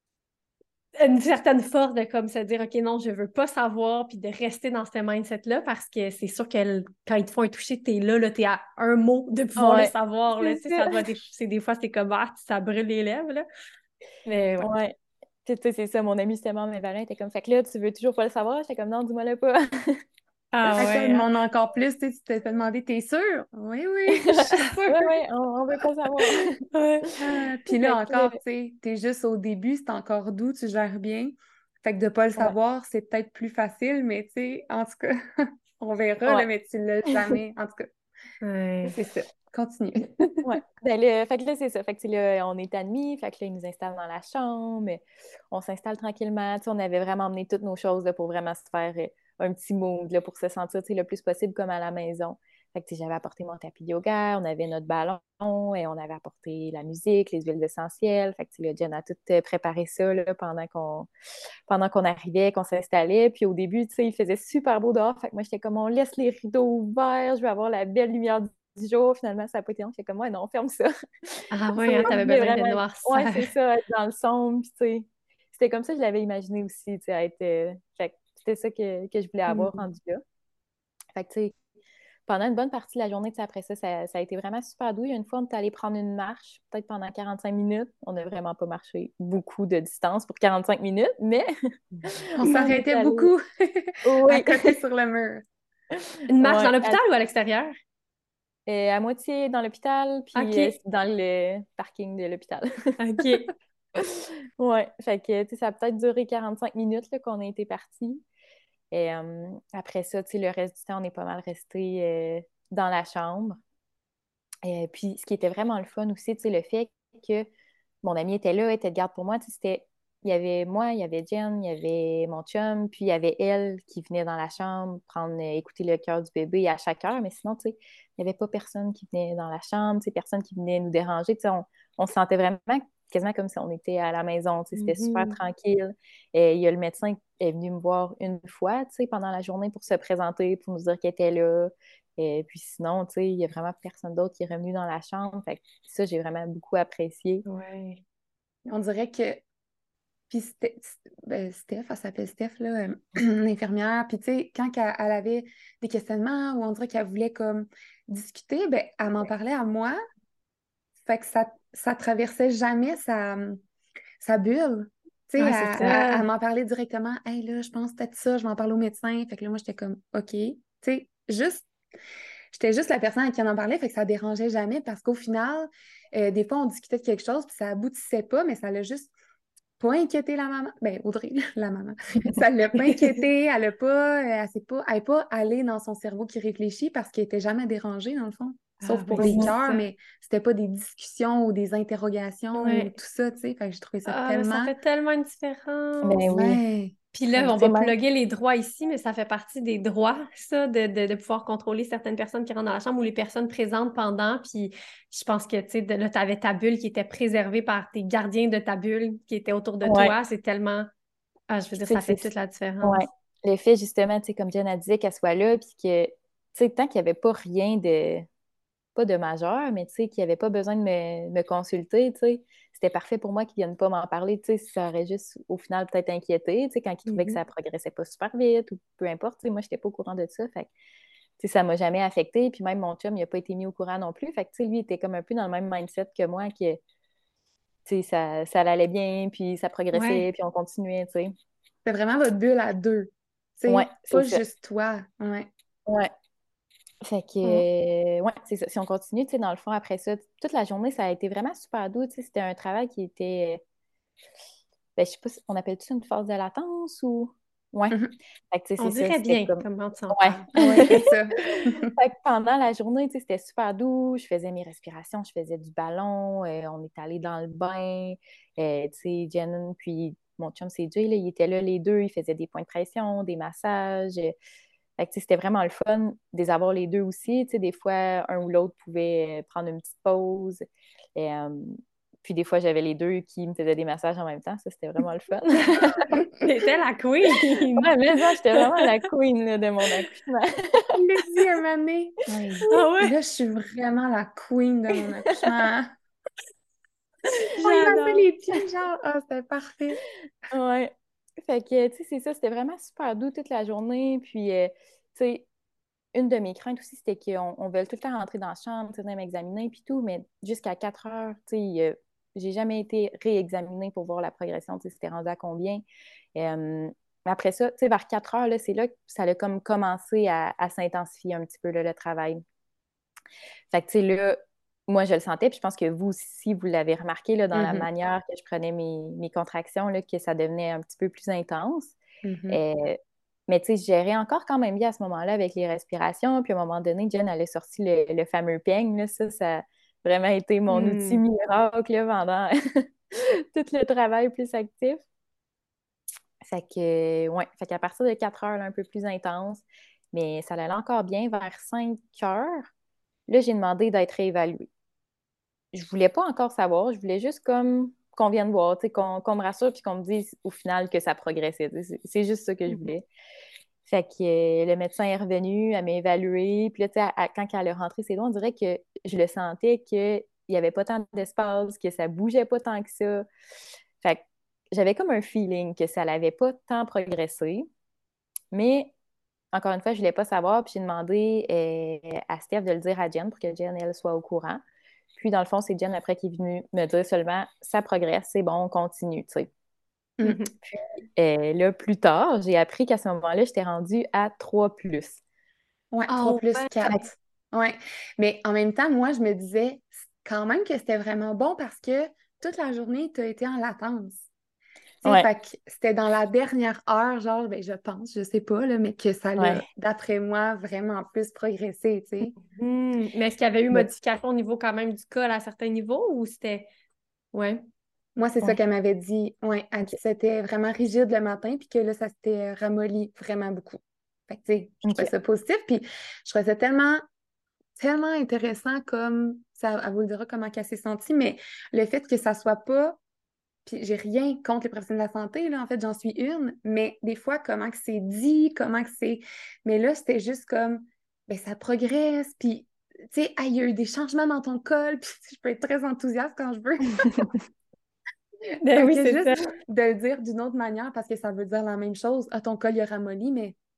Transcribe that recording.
une certaine force de comme se dire OK, non, je veux pas savoir, puis de rester dans ce mindset-là parce que c'est sûr que quand ils te font un toucher, t'es là, là t'es à un mot de pouvoir le savoir. Là, ça doit des, des fois, c'est comme ah, ça brûle les lèvres. Là. Mais ouais. C'est ça, mon ami justement, mes parents étaient comme fait que là, tu veux toujours pas le savoir? J'étais comme non, dis-moi le pas. Ah ouais. Hein. On a encore plus, tu t'es fait demander, t'es sûr? Oui, oui, je suis sûre. oui, oui, on, veut pas savoir. Ah, puis là encore, tu sais, t'es juste au début, c'est encore doux, tu gères bien. Fait que de pas le savoir, c'est peut-être plus facile, mais tu sais, en tout cas, on verra, là, mais tu l'as jamais. En tout cas, c'est ça. Continue. ouais. Ben, fait que là, c'est ça. Fait que là, on est admis. Fait que là, ils nous installent dans la chambre. On s'installe tranquillement. Tu sais, on avait vraiment emmené toutes nos choses là, pour vraiment se faire euh, un petit mood là, pour se sentir le plus possible comme à la maison. Fait que j'avais apporté mon tapis de yoga, on avait notre ballon et on avait apporté la musique, les huiles essentielles. Fait que le Jen a tout euh, préparé ça là, pendant qu'on pendant qu'on arrivait, qu'on s'installait. Puis au début, il faisait super beau dehors. Fait que moi, j'étais comme on laisse les rideaux ouverts, je vais avoir la belle lumière du jour. Finalement, ça n'a pas été long. J'étais comme ouais, non, on ferme ça. Ah oui, hein, t'avais besoin de noir. Ouais, c'est ça, être dans le sombre. C'était comme ça que je l'avais imaginé aussi, être. Euh, c'était ça que, je voulais avoir mm. rendu là. Fait que, tu sais, pendant une bonne partie de la journée, après ça, ça, a été vraiment super doux. Il y a une fois, on est allé prendre une marche, peut-être pendant 45 minutes. On n'a vraiment pas marché beaucoup de distance pour 45 minutes, mais. on s'arrêtait beaucoup à côté sur le mur. Une marche dans l'hôpital ou à l'extérieur? Et à moitié dans l'hôpital, puis dans le parking de l'hôpital. OK. ouais, fait que ça a peut-être duré 45 minutes qu'on a été partis. Et après ça, le reste du temps, on est pas mal resté dans la chambre. Et puis, ce qui était vraiment le fun aussi, le fait que mon ami était là, était de garde pour moi, c'était il y avait moi, il y avait Jen, il y avait mon chum, puis il y avait elle qui venait dans la chambre prendre, écouter le cœur du bébé à chaque heure. Mais sinon, tu sais, il n'y avait pas personne qui venait dans la chambre, personne qui venait nous déranger. On, on, se sentait vraiment quasiment comme si on était à la maison. C'était super mm-hmm. tranquille. Et il y a le médecin qui est venu me voir une fois, tu sais, pendant la journée pour se présenter, pour nous dire qu'il était là. Et puis sinon, tu sais, il n'y a vraiment personne d'autre qui est revenu dans la chambre. Fait ça, j'ai vraiment beaucoup apprécié. Oui. On dirait que. Puis ben, Steph, elle s'appelle Steph, là, l'infirmière. Puis tu sais, quand elle, avait des questionnements ou on dirait qu'elle voulait comme discuter, ben, elle m'en parlait à moi. Fait que ça, ça traversait jamais sa, sa bulle. Tu sais, elle, m'en parlait directement. Hey, là, je pense peut-être ça, je m'en parle au médecin. Fait que là, moi, j'étais comme, OK. Tu sais, juste j'étais juste la personne à qui on en parlait, fait que ça dérangeait jamais parce qu'au final, euh, des fois, on discutait de quelque chose, puis ça aboutissait pas, mais ça l'a juste pas inquiété la maman. Ben, Audrey, la maman. ça l'a pas inquiété, elle a pas, elle pas, elle est pas allée dans son cerveau qui réfléchit parce qu'elle était jamais dérangée, dans le fond. Sauf ah, pour les cœurs, mais c'était pas des discussions ou des interrogations ou tout ça, tu sais. Fait que j'ai trouvé ça ah, tellement. Ça fait tellement une différence. Ben oui. Puis là, on va plugger les droits ici, mais ça fait partie des droits, ça, de, pouvoir contrôler certaines personnes qui rentrent dans la chambre ou les personnes présentes pendant. Puis je pense que, tu sais, là, tu avais ta bulle qui était préservée par tes gardiens de ta bulle qui étaient autour de toi. C'est tellement. Ah, je veux dire, ça fait toute la différence. Oui. Le fait, justement, tu sais, comme Jen a dit, qu'elle soit là, puis que, tu sais, tant qu'il n'y avait pas rien de. Pas de majeur, mais tu sais, qu'il n'y avait pas besoin de me, me consulter, tu sais c'était parfait pour moi qu'ils viennent pas m'en parler. Tu sais, ça aurait juste, au final, peut-être inquiété, tu sais, quand ils trouvaient que mm-hmm. ça progressait pas super vite ou peu importe. Tu sais, moi, j'étais pas au courant de ça. Fait tu sais, ça m'a jamais affecté. Puis même mon chum, il a pas été mis au courant non plus. Fait que, tu sais, lui, il était comme un peu dans le même mindset que moi, que, tu sais, ça, ça allait bien, puis ça progressait, puis on continuait, tu sais. C'est vraiment votre bulle à deux. Tu sais, pas juste toi. Ouais. Ouais. Fait que, mmh. ouais, c'est ça. Si on continue, tu sais, dans le fond, après ça, toute la journée, ça a été vraiment super doux. Tu sais, c'était un travail qui était. Ben, je sais pas si on appelle ça une phase de latence ou. Ouais. Mmh fait que, on dirait bien comme... comment tu Ouais, ouais c'est ça. fait que pendant la journée, tu sais, c'était super doux. Je faisais mes respirations, je faisais du ballon. Euh, on est allé dans le bain. Euh, tu sais, Jen, puis mon chum, c'est Jay, là, ils étaient là les deux. Ils faisaient des points de pression, des massages c'était vraiment le fun de les avoir les deux aussi. des fois, un ou l'autre pouvait euh, prendre une petite pause. Et, euh, puis des fois, j'avais les deux qui me faisaient des massages en même temps. Ça, c'était vraiment le fun. C'était la queen! ouais, mais ça, j'étais vraiment la queen de mon accouchement. Je l'ai dit à ma mère. Ah ouais? Là, je suis vraiment la queen de mon accouchement. J'ai fait les pieds, genre, ah, c'était parfait. Ouais. Fait que, tu sais, c'est ça, c'était vraiment super doux toute la journée. Puis, euh, tu sais, une de mes craintes aussi, c'était qu'on on veut tout le temps rentrer dans la chambre, tu sais, m'examiner, puis tout, mais jusqu'à 4 heures, tu sais, euh, j'ai jamais été réexaminée pour voir la progression, tu sais, c'était rendu à combien. Mais après ça, tu sais, vers 4 heures, là, c'est là que ça a comme commencé à, s'intensifier un petit peu, le travail. Fait que, tu sais, là, moi, je le sentais, puis je pense que vous aussi, vous l'avez remarqué là, dans la mm-hmm. manière que je prenais mes, contractions, là, que ça devenait un petit peu plus intense. Mm-hmm. Euh, mais tu sais, je gérais encore quand même bien à ce moment-là avec les respirations. Puis à un moment donné, Jen, elle a sorti le, fameux peigne. Là, ça, ça a vraiment été mon mm. outil miracle pendant tout le travail plus actif. Fait que, ouais, fait qu'à partir de 4 heures, un peu plus intense, mais ça allait encore bien vers 5 heures. Là, j'ai demandé d'être réévaluée je voulais pas encore savoir, je voulais juste comme qu'on vienne voir, qu'on me rassure puis qu'on me dise au final que ça progressait. C'est juste ça que je mhm. voulais. Fait que euh, le médecin est revenu, elle m'a évalué. Puis là, quand elle a rentré ses doigts, on dirait que je le sentais qu'il n'y avait pas tant d'espace, que ça bougeait pas tant que ça. Fait que j'avais comme un feeling que ça n'avait pas tant progressé. Mais encore une fois, je ne voulais pas savoir. Puis j'ai demandé euh, à Steph de le dire à Jen pour que Jen, elle, soit au courant. Puis, dans le fond, c'est Jen après qui est venue me dire seulement ça progresse, c'est bon, on continue, tu sais. Mm-hmm. Puis euh, là, plus tard, j'ai appris qu'à ce moment-là, j'étais rendue à 3 plus. Ouais, 3 plus 4. Oui, mais en même temps, moi, je me disais quand même que c'était vraiment bon parce que toute la journée, tu as été en latence. C'était dans la dernière heure, genre, ben, je pense, je sais pas, là, mais que ça a, d'après moi, vraiment plus progressé, tu sais. Mm-hmm. Mais est-ce qu'il y avait eu modification au niveau quand même du col à certains niveaux ou c'était... Ouais? Moi, c'est ça qu'elle m'avait dit. Oui, elle dit que c'était vraiment rigide le matin, puis que là, ça s'était ramolli vraiment beaucoup. Fait que, tu sais, je trouvais ça positif, puis je trouvais ça tellement tellement intéressant comme ça, elle vous le dira comment elle s'est sentie, mais le fait que ça soit pas, puis j'ai rien contre les professionnels de la santé, là, en fait, j'en suis une, mais des fois, comment que c'est dit, comment que c'est. Mais là, c'était juste comme, ben ça progresse, puis, tu sais, il y a eu des changements dans ton col, puis je peux être très enthousiaste quand je veux. ben oui, c'est juste de le dire d'une autre manière parce que ça veut dire la même chose. Ah, ton col, il a ramolli, mais